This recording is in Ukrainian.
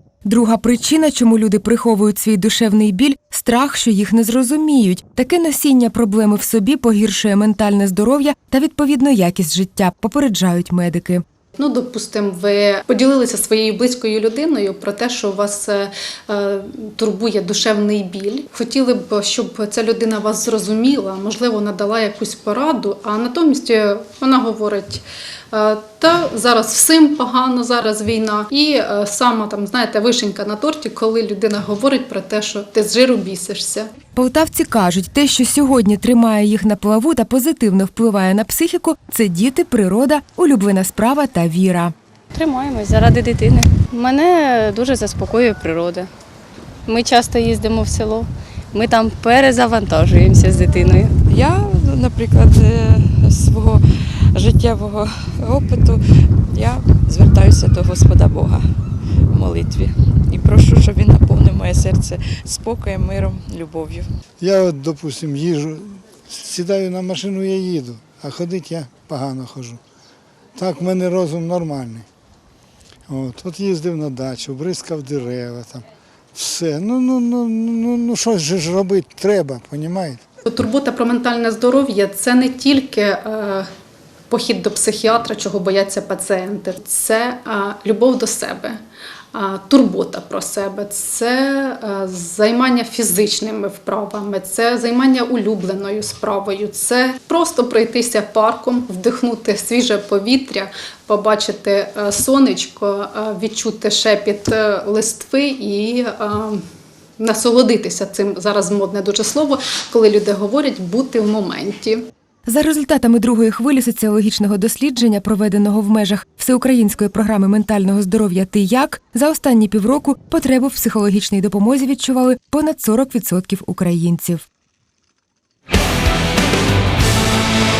Друга причина, чому люди приховують свій душевний біль страх, що їх не зрозуміють. Таке носіння проблеми в собі погіршує ментальне здоров'я та відповідно якість життя, попереджають медики. Ну, допустимо, ви поділилися своєю близькою людиною про те, що вас е, е, турбує душевний біль. Хотіли б, щоб ця людина вас зрозуміла, можливо, надала якусь пораду, а натомість е, вона говорить. Та зараз всім погано, зараз війна. І сама там, знаєте, вишенька на торті, коли людина говорить про те, що ти з жиру бісишся. Полтавці кажуть, те, що сьогодні тримає їх на плаву та позитивно впливає на психіку, це діти, природа, улюблена справа та віра. Тримаємось заради дитини. Мене дуже заспокоює природа. Ми часто їздимо в село, ми там перезавантажуємося з дитиною. Я, наприклад, е, з свого життєвого опиту я звертаюся до Господа Бога в молитві і прошу, щоб він наповнив моє серце спокоєм, миром, любов'ю. Я от, допустим, їжу, сідаю на машину, я їду, а ходити я погано ходжу. Так в мене розум нормальний. От, от їздив на дачу, бризкав дерева там. Все. Ну, ну, ну, ну, ну щось ж робити треба, розумієте? Турбота про ментальне здоров'я це не тільки е, похід до психіатра, чого бояться пацієнти, це е, любов до себе, турбота про себе, це е, займання фізичними вправами, це займання улюбленою справою, це просто пройтися парком, вдихнути свіже повітря, побачити е, сонечко, е, відчути шепіт листви і. насолодитися цим зараз модне дуже слово, коли люди говорять бути в моменті. За результатами другої хвилі соціологічного дослідження, проведеного в межах всеукраїнської програми ментального здоров'я Ти як за останні півроку потребу в психологічній допомозі відчували понад 40% українців.